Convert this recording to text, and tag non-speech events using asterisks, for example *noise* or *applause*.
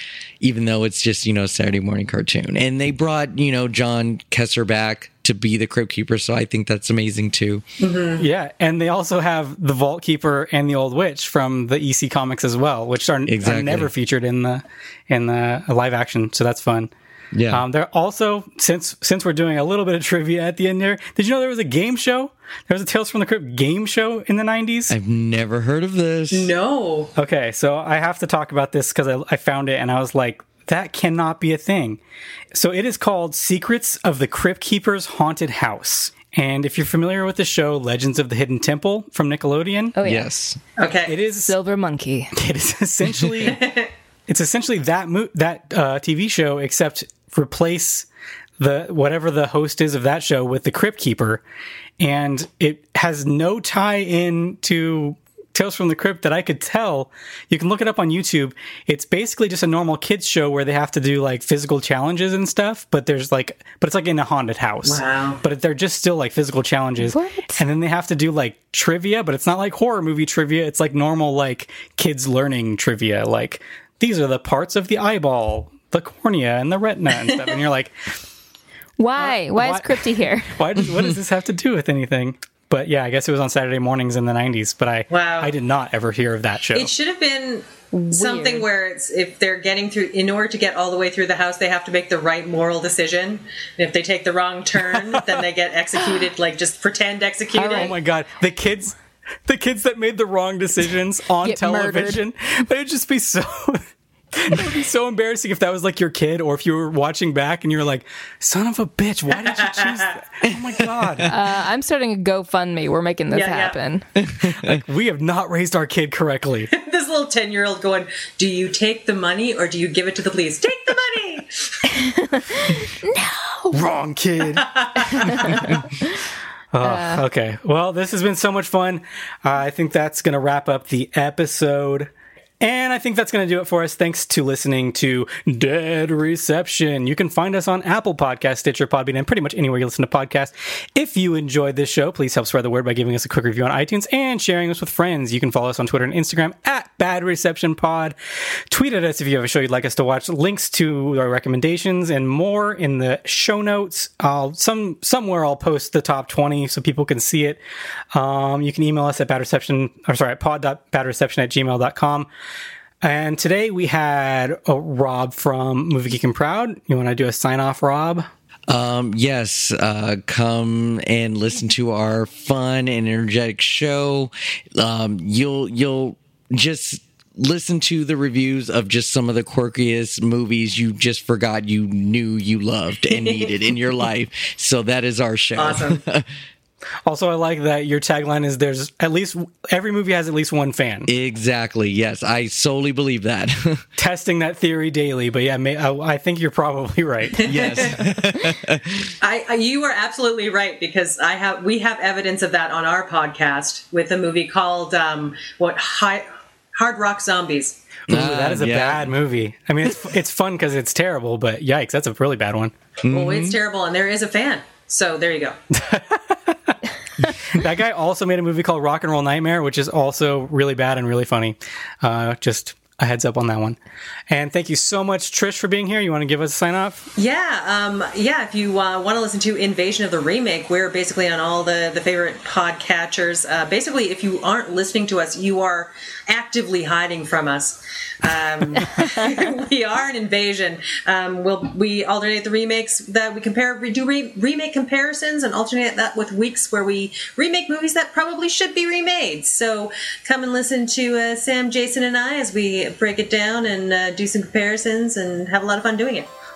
even though it's just, you know, a Saturday morning cartoon. And they brought, you know, John Kassir back to be the Crypt Keeper. So I think that's amazing too. Mm-hmm. Yeah, and they also have the Vault Keeper and the Old Witch from the EC comics as well, which are, are never featured in the in the live action. So that's fun. Yeah. Um, they're also since since we're doing a little bit of trivia at the end there. Did you know there was a game show? There was a Tales from the Crypt game show in the nineties. I've never heard of this. no, Okay, so I have to talk about this because I, I found it and I was like, that cannot be a thing. So it is called Secrets of the Crypt Keeper's Haunted House. And if you're familiar with the show Legends of the Hidden Temple from Nickelodeon, Oh yeah. Yes. okay. it is Silver Monkey. *laughs* it is essentially it's essentially that mo- that uh, TV show except replace the whatever the host is of that show with the Crypt Keeper, and it has no tie in to Tales from the Crypt that I could tell. You can look it up on YouTube. It's basically just a normal kids show where they have to do like physical challenges and stuff, but there's like but it's like in a haunted house. Wow. But they're just still like physical challenges. What? And then they have to do like trivia, but it's not like horror movie trivia. It's like normal like kids learning trivia. Like these are the parts of the eyeball, the cornea, and the retina and stuff. And you're like, *laughs* Why? Uh, why is why- Crypty here? *laughs* why does what does this have to do with anything? But yeah, I guess it was on Saturday mornings in the '90s. But I Wow. I did not ever hear of that show. It should have been something where it's if they're getting through in order to get all the way through the house they have to make the right moral decision and if they take the wrong turn *laughs* then they get executed like just pretend executed Oh my god, the kids, the kids that made the wrong decisions on Get television. They would just be so. It would be so embarrassing if that was like your kid, or if you were watching back and you're like, "Son of a bitch, why did you choose that?" Oh my god, *laughs* Uh, I'm starting a GoFundMe. We're making this Yeah, yeah. happen. *laughs* we have not raised our kid correctly. *laughs* this little 10 year old going do you take the money or do you give it to the police take the money no! Wrong kid. Oh, okay. Well, this has been so much fun. Uh, I think that's going to wrap up the episode. And I think that's going to do it for us. Thanks to listening to Dead Reception. You can find us on Apple Podcast, Stitcher, Podbean, and pretty much anywhere you listen to podcasts. If you enjoyed this show, please help spread the word by giving us a quick review on iTunes and sharing us with friends. You can follow us on Twitter and Instagram at Bad Reception Pod. Tweet at us if you have a show you'd like us to watch. Links to our recommendations and more in the show notes. I'll some somewhere I'll post the top twenty so people can see it. Um, you can email us at bad badreception or sorry at pod.badreception at gmail.com. And today we had uh, Rob from Movie Geek and Proud. You want to do a sign off, Rob? Um, yes, uh, come and listen to our fun and energetic show. Um, you'll you'll just listen to the reviews of just some of the quirkiest movies you just forgot you knew you loved and needed in your *laughs* life. So that is our show. awesome *laughs* Also, I like that your tagline is there's at least every movie has at least one fan. Exactly. Yes, I solely believe that. *laughs* Testing that theory daily, but yeah, may, I, I think you're probably right. *laughs* yes. *laughs* I, I you are absolutely right because I have we have evidence of that on our podcast with a movie called um, what Hi, Hard Rock Zombies. Ooh, that ah, is a yeah. bad movie. I mean, it's it's fun because it's terrible, but yikes, that's a really bad one. Oh, it's mm-hmm. terrible, and there is a fan. So there you go. *laughs* That guy also made a movie called Rock and Roll Nightmare, which is also really bad and really funny. Uh, just a heads up on that one. And thank you so much, Trish, for being here. You want to give us a sign off? Yeah, um, yeah. If you uh, want to listen to Invasion of the Remake, we're basically on all the the favorite podcatchers. Uh, basically, if you aren't listening to us, you are actively hiding from us. Um, *laughs* we are an invasion. Um, we'll we alternate the remakes that we compare. We do re- remake comparisons and alternate that with weeks where we remake movies that probably should be remade. So come and listen to uh, Sam, Jason, and I as we break it down and uh, do some comparisons and have a lot of fun doing it.